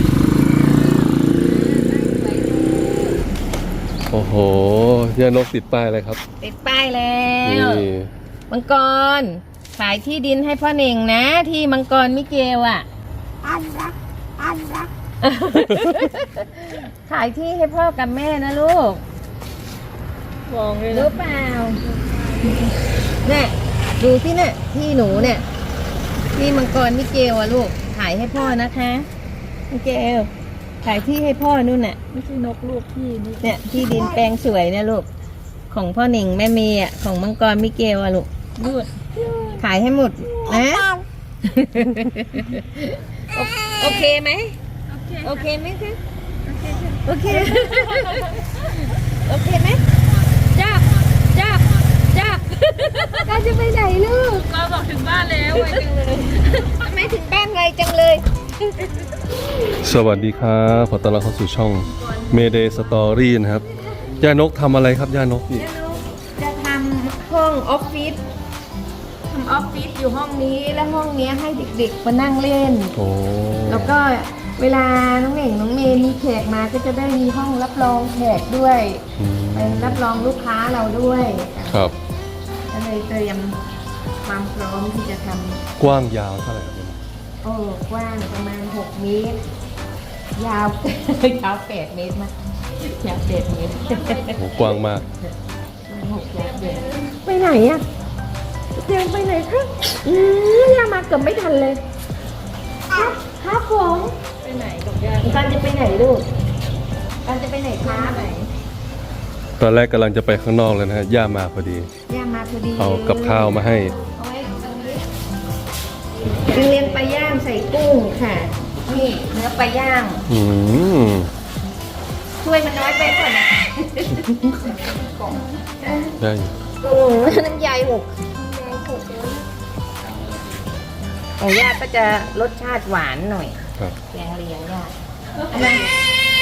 โอ้โหย่านกติดป้ายอะไรครับ ติดป้ายแล้นี่วมังกรขายที่ดินให้พ่อเน่งนะ ที่มังกรมิเกลอะ ขายที่ให้พ่อกับแม่นะลูกมองเลยรู้นะเปล่าเนี่ยดูที่เนี่ยที่หนูเนี่ย ที่มังกรมิเกลอะลูกขายให้พ่อนะคะมิเกลขายที่ให้พ่อนู่นน่ะ ไม่ใช่นกลูกพี่นี่เนี่ยที่ดินแปลงสวยเนี่ยลูก ของพ่อหนิงแม่เมย์อะของมังกรมิเกลอะลูกยืดขายให้หมดนะโอโอเคไหมโอเคไหมคะโอเคโอเคไหมจับจับ จับเราจะไปไหนลูกเราบอกถึงบ้านแล้วไวจังเลยทำไมถึงบ้านไวจังเลย สวัสดีครับขอต้อนรับเข้าสู่ช่อง Mayday Story นะครับย่านกทำอะไรครับย่านกนี่จะทำห้องออฟฟิศทำออฟฟิศอยู่ห้องนี้แล้วห้องเนี้ยให้เด็กๆมานั่งเล่นโอ้แล้วก็เวลาน้องเหน่งน้องเมย์มีแขกมาก็จะได้มีห้องรับรองแขกด้วยอืมเป็นรับรองลูกค้าเราด้วย ครับก็ เลยเตรียมความพร้อมที่จะทกว้างยาวเท่าไหร่ครับำโอ้กว้างประมาณ 6 เมตร ยาว ยาว8เมตรมากยาว8เมตรโอ้กว้างมากหกยาวเดือนไปไหนอะเตียงไปไหนคะอืมยามาเกือบไม่ทันเลย ครับครับผมไปไหนกับญาติการจะไปไหนลูกการจะไปไหนคะไหน ตอนแรกกำลังจะไปข้างนอกเลยนะฮะย่ามาพอดี ย่ามาพอดีเอากับข้าวมาให้ เอาไว้ตรงนี้เรียนปลาย่างใส่กุ้งค่ะ นี่เนื้อปลาย่างอืมช่วยมันน้อยไปก่อนนะได้อยู่โอ้น้ำยายหกของย่าก็จะรสชาติหวานหน่อยครับแกงเลียงย่าอันนั้น